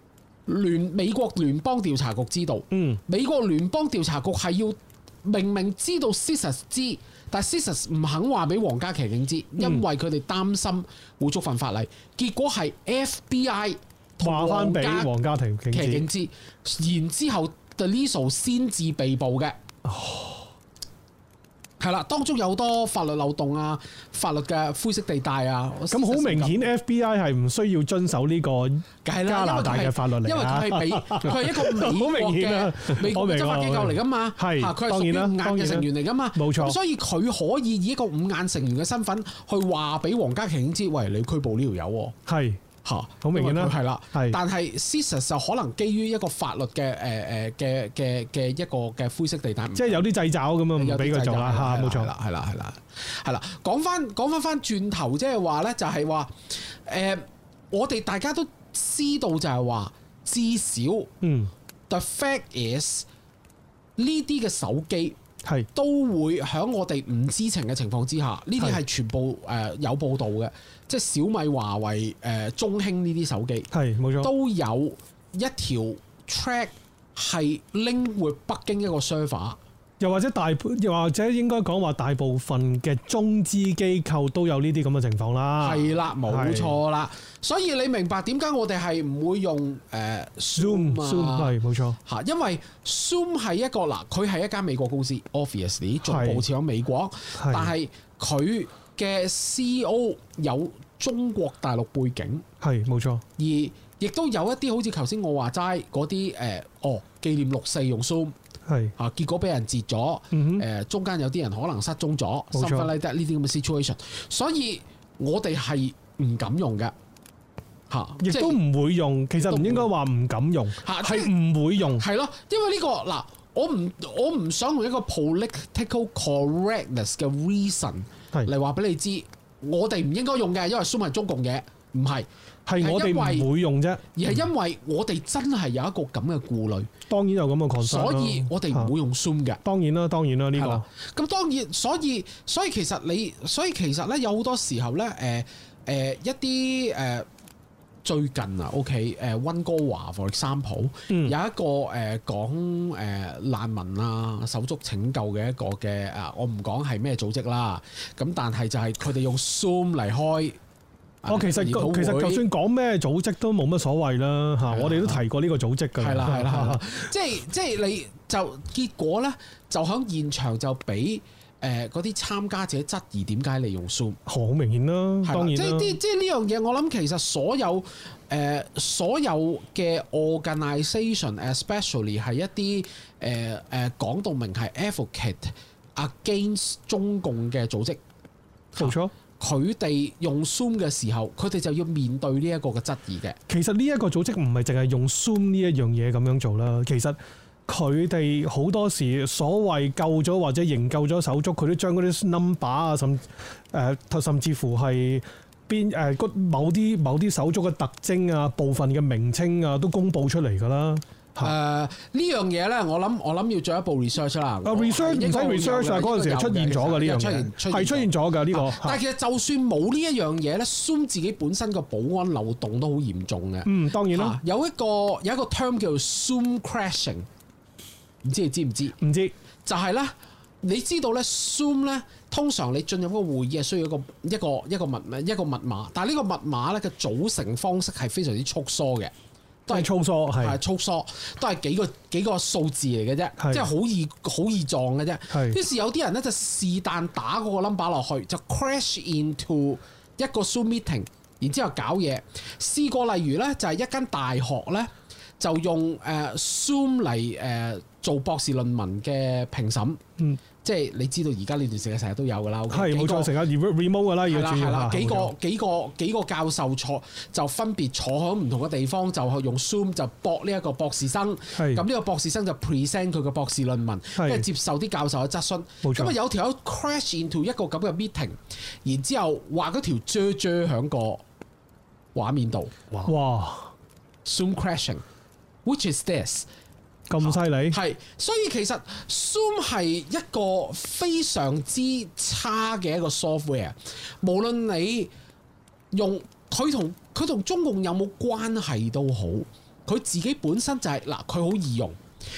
聯美國聯邦調查局知道，嗯美國聯邦調查局係要明明知道 CSIS 知，但 CSIS 唔肯話俾皇家騎警知，嗯因為佢哋擔心會觸犯法例，結果係 FBI 同話翻俾皇家黃家庭警騎警知，知，然之後 d e l i s o 先至被捕嘅。係啦，當中有好多法律漏洞啊，法律嘅灰色地帶啊。咁好明顯 FBI 係唔需要遵守呢個梗係啦，加拿大嘅法律因為嚟佢啊係，美， 佢係一個美國好明顯啊嘅美國嘅執法機構嚟噶嘛，我明啊嚇佢係當屬然啦於五眼當然嘅啦成員嚟噶嘛，冇錯咁所以佢可以以一個五眼成員嘅身份去話俾皇家騎警知，喂，你拘捕呢條友喎係嚇，好明顯啦係啦。係但係 Caesar 就可能基於一個法律嘅誒誒嘅嘅嘅一個嘅灰色地帶，即係有啲掣肘咁啊，唔俾佢做啦嚇，冇係錯。啦，係啦，係啦，係啦。講翻講翻翻轉頭，即係話咧，就係話誒，我哋大家都知道就係話，至少嗯， the fact is 呢啲嘅手機。係都會喺我哋唔知情嘅情況之下，呢啲係全部誒、呃有報道嘅，即係小米、華為、誒、中興呢啲手機係冇錯。都有一條 track 係拎回北京一個啊 server。又或者大，又或者應該講話大部分嘅中資機構都有呢啲咁嘅情況啦。係啊啦，冇係錯啦，所以你明白點解我哋係唔會用誒、呃 Zoom Zoom 啊？係冇錯，嚇，因為 Zoom 係一個嗱，佢係一間美國公司，obviously 進係步設喺美國，係但係佢嘅 CEO 有中國大陸背景，係冇錯，而亦都有一啲好似頭先我話齋嗰啲誒，哦紀念六四用 Zoom 係嚇、啊結果俾人截咗，誒、嗯哼中間有啲人可能失蹤咗冇錯 s o m e 呢啲咁嘅 situation，所以我哋係唔敢用嘅嚇，亦即係都唔會用。其實都唔唔會應該話唔敢用，嚇係唔會用。係咯，因為呢、個嗱，我唔我唔想用一個 political correctness 嘅 reason 係嚟話俾你知，我哋唔應該用嘅，因為 Zoom 係中共嘅，唔係，係我哋係因唔為會用啫。而係因為我哋真係有一個咁嘅顧當然有咁嘅慮， concern 啦所以我哋唔會用 Zoom 嘅。當然啦，當然啦，呢、係啦個咁當然，所以所以其實你，所以其實咧有好多時候咧，誒、呃、一啲誒、呃最近啊，OK，誒、温哥華 for example、有嗯一個誒、呃、講誒、呃、難民啊手足拯救嘅一個嘅啊，我唔講係咩組織啦，咁但係就係佢哋用 Zoom 嚟開。啊我哦其實研討其實會就算講咩組織都冇乜所謂啦嚇，我哋都提過呢個組織㗎。係 啦係啦係啦，即係即係你就結果咧，就喺現場就俾誒嗰啲參加者質疑點解你用 Zoom。好明顯啦，係當啦，然即係啦，啲即係呢樣嘢，我諗其實所有誒、呃所有嘅 organisation，especially 係一啲誒誒講到明係 advocate against 中共嘅組織，冇錯。佢哋用 Zoom 嘅時候，佢哋就要面對呢一個嘅質疑嘅。其實呢一個組織唔係淨係用 Zoom 呢一樣嘢咁樣做啦，其實佢哋好多時所謂救咗或者營救咗手足，佢都將嗰啲 number 啊，甚誒、呃甚至乎係邊誒嗰某啲某啲手足嘅特徵啊、部分嘅名稱啊，都公佈出嚟㗎啦。誒呢樣嘢咧，我諗我諗要做一步 research 啦。啊，research 唔哦應使該會有 research 啊，嘅嗰陣時係應該有出現咗㗎嘅呢樣出現嘢，係出咗啊現咗㗎呢個。但係其實就算冇呢一樣嘢咧，Zoom 自己本身個保安漏洞都好嚴重嘅。嗯，當然嚇啦，有一個有一個 term 叫做 Zoom crashing，唔知你知唔知？唔知就係、呢，咧，你知道咧 Zoom 咧，通常你進入一個會議係需要一個一個一個密一個密碼，但係呢個密碼咧嘅組成方式係非常之粗疏嘅，都都係係粗疏係係粗疏，都係幾個幾個數字嚟嘅啫，係即係好易好易撞嘅啫。係於是有啲人咧就是但打嗰個 number 落去，就 crash into 一個 Zoom meeting，然之後搞嘢。試過例如咧，就係、一間大學咧，就用誒、呃 Zoom 嚟誒、呃做博士論文嘅評審。嗯，即係你知道而家呢段時間成日都有噶啦，OK？係冇幾個錯，成日 remote 㗎啦，係要啦注意係嚇啦，幾冇個錯幾個幾個教授坐就分別坐喺唔同嘅地方，就用 Zoom 就搏呢一個博士生。係咁呢個博士生就 present 佢嘅博士論文，係跟住接受啲教授嘅質詢。冇錯咁啊有條友 crash into 一個咁嘅 meeting，然之後畫嗰條啫啫喺個畫面度哇，Zoom crashing，which is this？啊咁犀利，係，所以其實 Zoom 係一個非常之差嘅一個 software，無論你用佢同佢同中共有冇關係都好，佢自己本身就係、嗱，佢好易用，